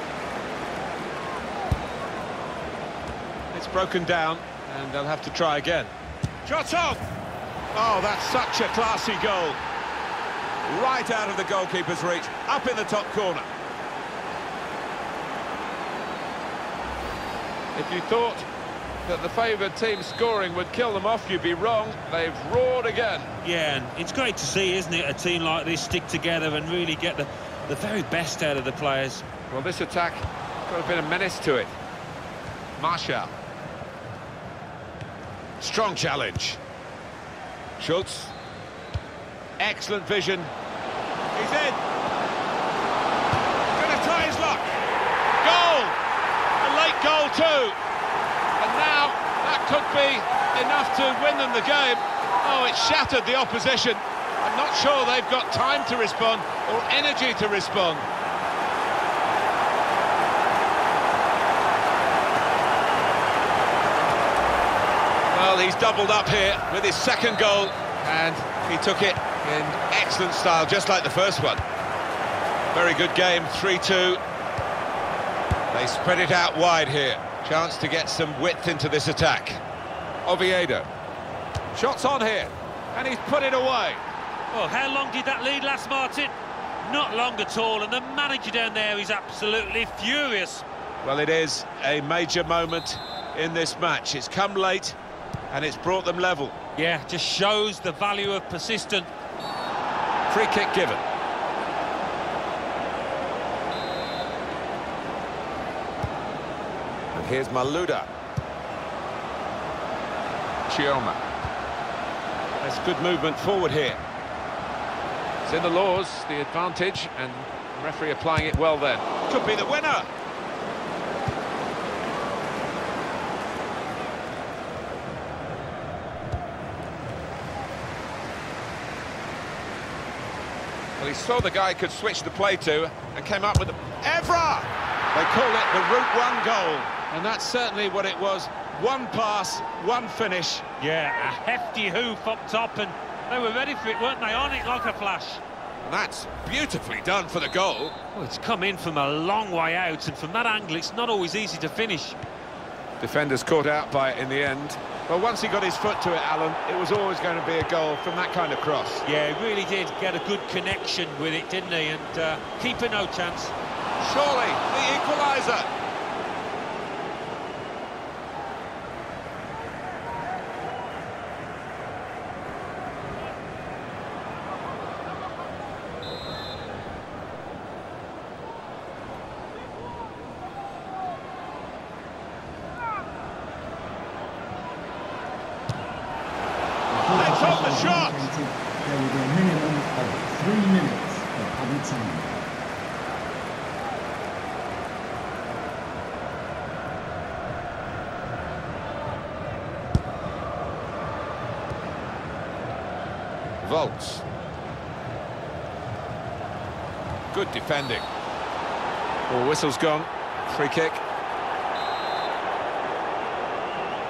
It's broken down, and they'll have to try again. Shot on! Oh, that's such a classy goal. Right out of the goalkeeper's reach, up in the top corner. If you thought that the favoured team scoring would kill them off, you'd be wrong. They've roared again. Yeah, and it's great to see, isn't it, a team like this stick together and really get the, the very best out of the players. Well, this attack got a bit of menace to it. Martial. Strong challenge. Schultz. Excellent vision. He's in. Gonna try his luck. Goal! A late goal too. Could be enough to win them the game. Oh, it shattered the opposition. I'm not sure they've got time to respond or energy to respond. Well, he's doubled up here with his second goal, and he took it in excellent style, just like the first one. Very good game, 3-2. They spread it out wide here. Chance to get some width into this attack. Oviedo. Shots on here, and he's put it away. Well, how long did that lead last, Martin? Not long at all, and the manager down there is absolutely furious. Well, it is a major moment in this match. It's come late, and it's brought them level. Yeah, just shows the value of persistent. Free kick given. Here's Malouda. Chioma. That's good movement forward here. It's in the laws, the advantage, and the referee applying it well there. Could be the winner. Well, he saw the guy could switch the play to and came up with the... Evra! They call it the Route 1 goal, and that's certainly what it was. One pass, one finish. Yeah, a hefty hoof up top, and they were ready for it, weren't they? On it like a flash. And that's beautifully done for the goal. Well, it's come in from a long way out, and from that angle, it's not always easy to finish. Defenders caught out by it in the end. Well, once he got his foot to it, Alan, it was always going to be a goal from that kind of cross. Yeah, he really did get a good connection with it, didn't he? And uh, keeper no chance. Surely, the equaliser. Let's hope the shot. There will be a minimum of three minutes of added time. Volts. Good defending. Oh, whistle's gone. Free kick.